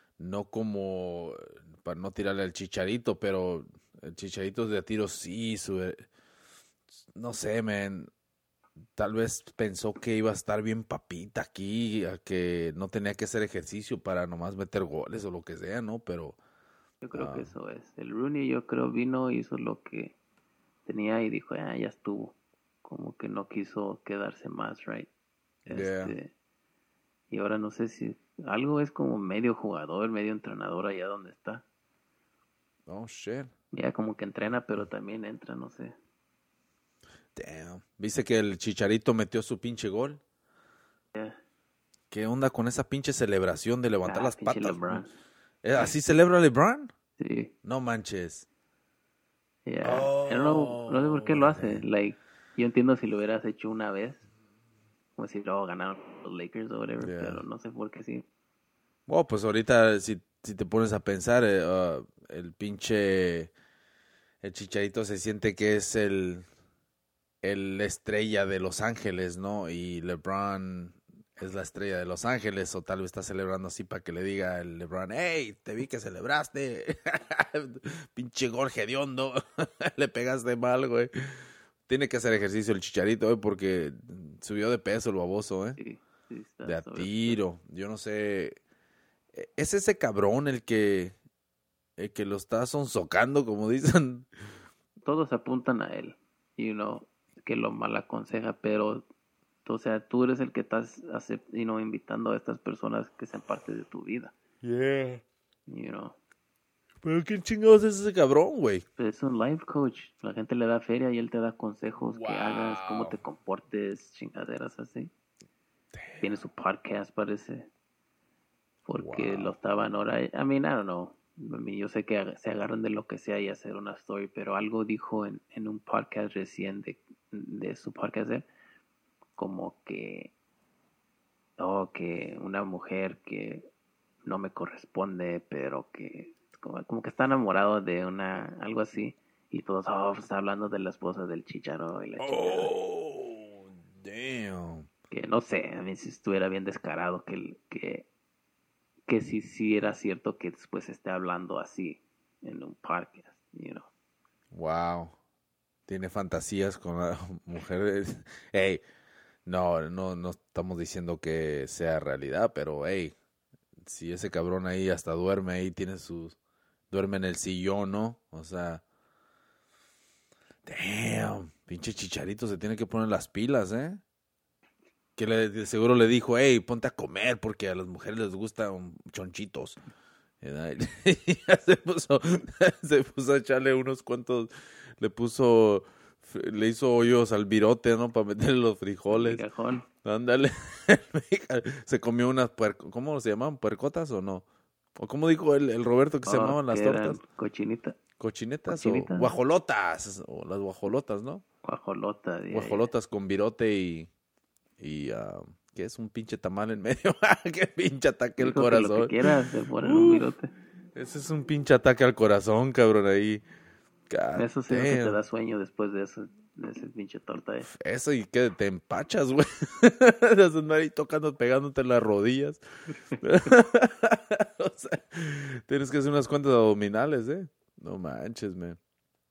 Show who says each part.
Speaker 1: No como, para no tirarle al chicharito, pero el chicharito de tiro sí, su, no sé, man. Tal vez pensó que iba a estar bien papita aquí, a que no tenía que hacer ejercicio para nomás meter goles o lo que sea, ¿no? Pero
Speaker 2: Yo creo que
Speaker 1: Ah.
Speaker 2: eso es. El Rooney yo creo vino, hizo lo que tenía y dijo, ah, ya estuvo. Como que no quiso quedarse más, right?
Speaker 1: Yeah.
Speaker 2: Este, y ahora no sé si algo es como medio jugador, medio entrenador allá donde está.
Speaker 1: oh shit.
Speaker 2: Ya como que entrena, pero también entra, no sé.
Speaker 1: Damn. ¿Viste que el Chicharito metió su pinche gol?
Speaker 2: Yeah.
Speaker 1: ¿Qué onda con esa pinche celebración de levantar
Speaker 2: Ah,
Speaker 1: las patas?
Speaker 2: LeBron.
Speaker 1: ¿Eh, ¿Así celebra LeBron?
Speaker 2: Sí.
Speaker 1: No manches.
Speaker 2: Yeah.
Speaker 1: Oh,
Speaker 2: no sé por qué lo hace. Like, yo entiendo si lo hubieras hecho una vez, como si luego ganaron los Lakers o whatever,
Speaker 1: Yeah.
Speaker 2: pero no sé por qué sí.
Speaker 1: Bueno, pues ahorita si, si te pones a pensar, ah, el pinche... El Chicharito se siente que es el, el estrella de Los Ángeles, ¿no? Y LeBron es la estrella de Los Ángeles, o tal vez está celebrando así para que le diga el LeBron, hey, te vi que celebraste, pinche gol hediondo, le pegaste mal, güey. Tiene que hacer ejercicio el Chicharito, eh, porque subió de peso el baboso, ¿eh?
Speaker 2: Sí, sí está
Speaker 1: De a tiro. Yo no sé. E- ¿Es ese cabrón el que, el que lo está sonsocando, como dicen?
Speaker 2: Todos apuntan a él, you know, que lo mal aconseja, pero, o sea, tú eres el que estás acep- you know, invitando a estas personas que sean parte de tu vida,
Speaker 1: Yeah.
Speaker 2: you know.
Speaker 1: Pero ¿quién chingados es ese cabrón, güey?
Speaker 2: Pero es un life coach. La gente le da feria y él te da consejos que hagas, cómo te comportes, chingaderas así. Tiene su podcast, parece. Porque
Speaker 1: Wow.
Speaker 2: lo estaban ahora. I mean, I don't know. Yo sé que se agarran de lo que sea y hacer una story, pero algo dijo en, en un podcast recién de, de su podcast de como que. Oh, que una mujer que no me corresponde, pero que como, como que está enamorado de una, algo así, y todos, oh, pues, está hablando de la esposa del chicharo y la.
Speaker 1: Oh, damn.
Speaker 2: Que no sé, a mí si estuviera bien descarado que, que, que si sí era cierto que después esté hablando así en un podcast, you know.
Speaker 1: Wow. Tiene fantasías con la mujer. Hey, no, no, no estamos diciendo que sea realidad, pero hey, si ese cabrón ahí hasta duerme ahí, tiene sus. Duerme en el sillón, ¿no? O sea. Damn, pinche chicharito se tiene que poner las pilas, ¿eh? Que le, de seguro le dijo, hey, ponte a comer porque a las mujeres les gustan chonchitos. Y ya se puso, se puso a echarle unos cuantos, le puso, le hizo hoyos al virote, ¿no? Para meterle los frijoles.
Speaker 2: Cajón.
Speaker 1: Ándale. se comió unas puerco, ¿cómo se llamaban? ¿Puercotas o no? ¿O cómo dijo el, el Roberto que se
Speaker 2: Oh,
Speaker 1: llamaban las tortas?
Speaker 2: Cochinita,
Speaker 1: ¿Cochinetas
Speaker 2: cochinitas.
Speaker 1: o guajolotas? O las guajolotas, ¿no?
Speaker 2: guajolota. de-
Speaker 1: Guajolotas con virote y, y ah, ¿qué es? Un pinche tamal en medio. ¡Qué pinche ataque al
Speaker 2: que Lo
Speaker 1: corazón!
Speaker 2: que quieras, un
Speaker 1: Uh. Ese es un pinche ataque al corazón, cabrón, ahí. God
Speaker 2: Eso sí que te da sueño después de eso, de ese pinche torta. eh.
Speaker 1: Eso y que te empachas, güey. Andar ahí tocando, pegándote en las rodillas. o sea, tienes que hacer unas cuantas abdominales, ¿eh? No manches, man.